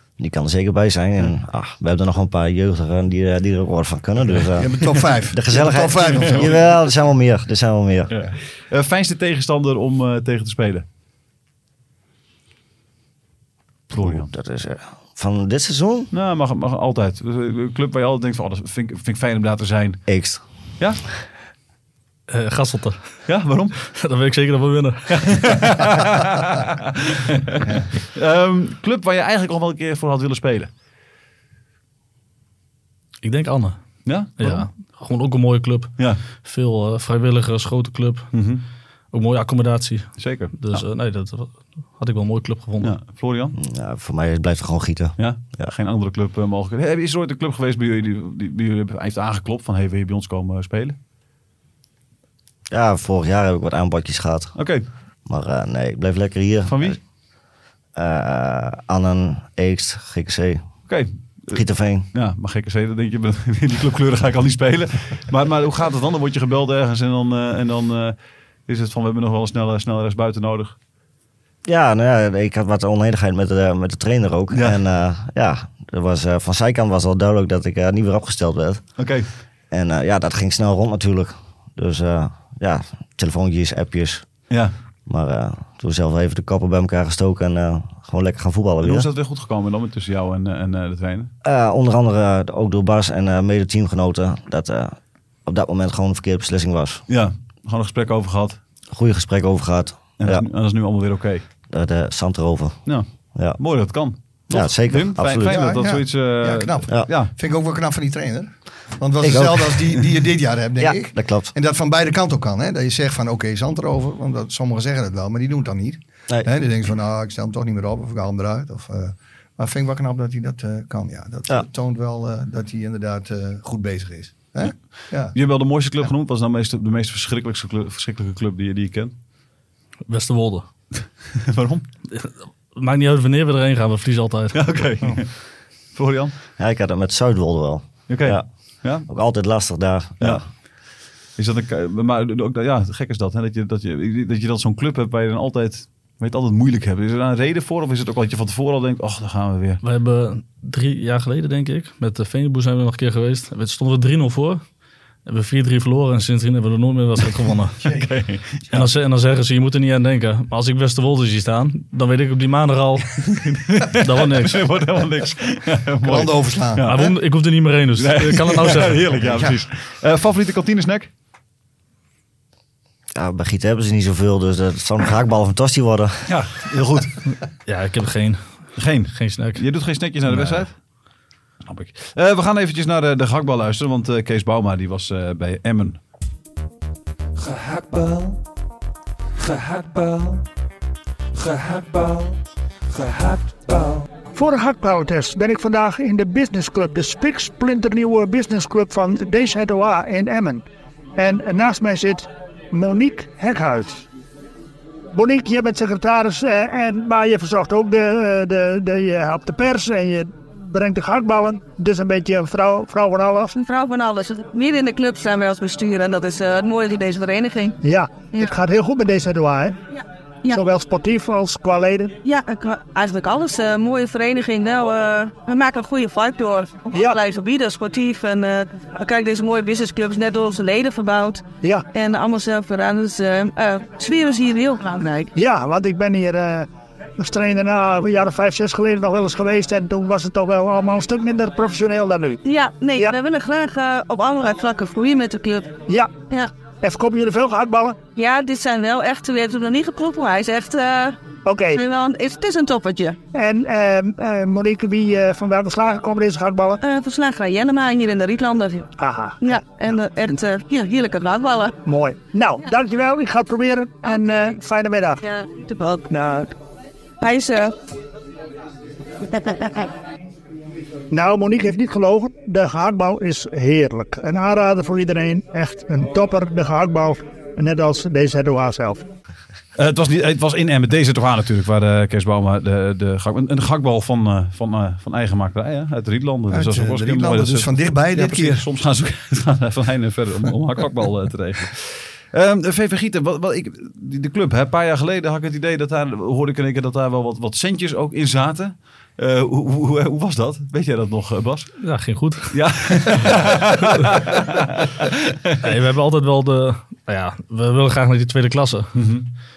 Die kan er zeker bij zijn. En ah, we hebben er nog een paar jeugdigen die, eh, die er ook wat van kunnen. Dus, eh, Je hebt een top 5. de gezelligheid. Top 5 of zo. Jawel, er zijn wel meer. Er zijn wel meer. Eh, fijnste tegenstander om eh, tegen te spelen? Florian. Dat is eh, van dit seizoen. Nou, mag, mag altijd. Dus, eh, Een club waar je altijd denkt van, oh, dat vind ik, vind ik fijn om daar te zijn. X. Ja? Eh Gasselte. Ja, waarom? Dan weet ik zeker dat we winnen. Ehm, club waar je eigenlijk al wel een keer voor had willen spelen. Ik denk Anne. Ja? Waarom? Ja. Gewoon ook een mooie club. Ja, Veel eh, vrijwilligers, grote club. Mhm. Ook mooie accommodatie. zeker. Dus ja. eh, nee, dat had ik wel een mooie club gevonden. Ja. Florian? Ja, voor mij blijft het gewoon gieten. Ja? Geen andere club eh, mogelijk. Hey, Is er ooit een club geweest bij jullie die, die, die jullie heeft aangeklopt van, hey, wil je bij ons komen eh, spelen? Ja, vorig jaar heb ik wat aanbodjes gehad. Oké, Maar eh, nee, ik blijf lekker hier. van wie? Eh, eh, Annen, Eekst, GKC, Oké. Gieterveen. Ja, maar gekke zeden, denk je, in die clubkleuren ga ik al niet spelen. Maar, maar hoe gaat het dan? Dan word je gebeld ergens en dan, eh, en dan eh, is het van, we hebben nog wel een snelle, snelle rest buiten nodig. Ja, nou ja, ik had wat onenigheid met de, met de trainer ook. Ja. En eh, ja, er was, eh, van zijn kant was al duidelijk dat ik eh, niet weer opgesteld werd. Oké, En eh, ja, dat ging snel rond natuurlijk. Dus eh, ja, telefoontjes, appjes. ja. Maar eh, toen zelf even de kappen bij elkaar gestoken en eh, gewoon lekker gaan voetballen En hoe weer. is dat weer goed gekomen dan met tussen jou en, eh, en eh, de trainer? Eh, onder andere eh, ook door Bas en eh mede teamgenoten. Dat eh, op dat moment gewoon een verkeerde beslissing was. Ja, gewoon een gesprek over gehad. Goede gesprek over gehad. En ja, dat, is nu, dat is nu allemaal weer oké. de, de zand erover. Nou, Ja. mooi dat het kan. Ja, Toch? zeker, Wim, fijn, absoluut. fijn dat Ja, dat ja. zoiets... eh, Ja, knap. Ja. Ja, Vind ik ook wel knap van die trainer. Want het was Ik ook. hetzelfde als die, die je dit jaar hebt, denk ja, ik. dat klopt. En dat van beide kanten ook kan. Hè? Dat je zegt van oké, zand erover. Want dat, sommigen zeggen het wel, maar die ah, doen het dan niet. Nee. Hè? Die denken van nou, ik stel hem toch niet meer op of ik haal hem eruit. Of eh, Maar vind ik wel knap dat hij dat eh, kan. Ja, dat Ja. toont wel eh, dat hij inderdaad eh, goed bezig is. Hè? Ja. Je hebt wel de mooiste club genoemd. Wat is nou de meest, de meest verschrikkelijkste club, verschrikkelijke club die je, die je kent? Westerwolde. Waarom? Maakt niet uit wanneer we erheen gaan, we verliezen altijd. Ja, oké. Oh. Florian? Ja, ik had het met Zuidwolde wel. Oké. Ja. Ja? Ook altijd lastig daar. Ja. Ja. Is dat een, k- maar ook, ja, gek is dat, hè? Dat je dat, je, dat, je dat zo'n club hebt waar je dan altijd, weet altijd moeilijk hebt. Is er daar een reden voor? Of is het ook wat je van tevoren al denkt, ach, daar gaan we weer. We hebben drie jaar geleden, denk ik, met de Veneboer zijn we nog een keer geweest. We stonden er 3-0 voor. Hebben we 4-3 verloren en sindsdien hebben we er nooit meer een wedstrijd gewonnen. en, dan, ze- en dan zeggen ze, je moet er niet aan denken. Maar als ik Westerwolde zie staan, dan weet ik op die maandag al, dat was niks. Nee, wordt helemaal niks. Ja, mooi. Handen overslaan. Maar we hoeven- ik hoef er niet meer heen, dus ik kan het nou Ja, zeggen. heerlijk, ja, precies. Eh, favoriete kantinesnack? bij Gieten hebben ze niet zoveel, dus dat zou een haakbal van Tosti worden. Ja, heel goed. Ja, ik heb geen, Geen. geen snack. Je doet geen snackjes naar de wedstrijd? Snap ik. Eh, we gaan eventjes naar de, de gakbal luisteren, want eh, Kees Bouma die was eh, bij Emmen. Gehaktbal, gehaktbal, gehaktbal, gehaktbal. Voor de hakbouwtest ben ik vandaag in de Business Club, de spiksplinternieuwe Business Club van DZOA in Emmen. En naast mij zit Monique Hekhuis. Monique, jij bent secretaris, eh, en, maar je verzorgt ook de, eh, de, de, je helpt de pers en je brengt de hakballen. Dus een beetje een vrouw, vrouw van alles. Een vrouw van alles. Meer in de club zijn wij als bestuur en dat is eh, het mooie van deze vereniging. Ja, Ja. het gaat heel goed met DZOA, hè? Ja. Zowel sportief als qua leden. Ja, ik- eigenlijk alles. Eh, mooie vereniging. Nou, eh, we maken een goede vibe door. Op allerlei gebieden, sportief. En eh, kijk, deze mooie businessclub is net door onze leden verbouwd. Ja. En allemaal zelf gedaan. Dus eh eh, sfeer is hier heel belangrijk. Ja, want ik ben hier eh als trainer nou, een jaar of vijf, zes geleden nog wel eens geweest. En toen was het toch wel allemaal een stuk minder professioneel dan nu. Ja, nee, Ja. we willen graag eh, op allerlei vlakken groeien met de club. Ja, Ja. even komen jullie veel gehaktballen? Ja, dit zijn wel echt, we hebben hem nog niet geproefd, maar hij is echt, eh, Oké. wel een- het is een toppertje. En ehm, eh, Monique, wie, eh, van welke slagen komen deze gehaktballen? Eh verslag naar Jennema hier in de Rietlanden. Haha, Ja, en eh, echt eh, ja, heerlijke braadballen. mooi. Nou, dankjewel. Ik ga het proberen. En eh, fijne middag. Ja, de bal. Nou, Hij is... eh, nou, Monique heeft niet gelogen. De gehaktbal is heerlijk. Een aanrader voor iedereen. Echt een topper, de gehaktbal. Net als deze HDOA zelf. Eh, het, was niet, het was in Emmen, deze toch aan natuurlijk, waar eh, Kees Bouma de, de gak, een, een gakbal van, eh, van, eh, van eigen maakterij, hè, uit Rietlanden. Dus Uit, dat is ook eh, wel eens de een keer mooi Rietlanden, dat ze- dus van dichtbij ja, dit precies. keer. Soms gaan ze ook gaan van heen en verder om, om haar kakbal eh, te regelen. Ehm, de VV Gieten, wat, wat ik, die- de club, hè, een paar jaar geleden had ik het idee dat daar, hoorde ik in één keer dat daar wel wat, wat centjes ook in zaten. Eh, hoe, hoe, hoe- hoe was dat? Weet jij dat nog, eh, Bas? Ja, ging goed. Ja. Nee, we hebben altijd wel de... Nou ja, we willen graag naar die tweede klasse. Mhm.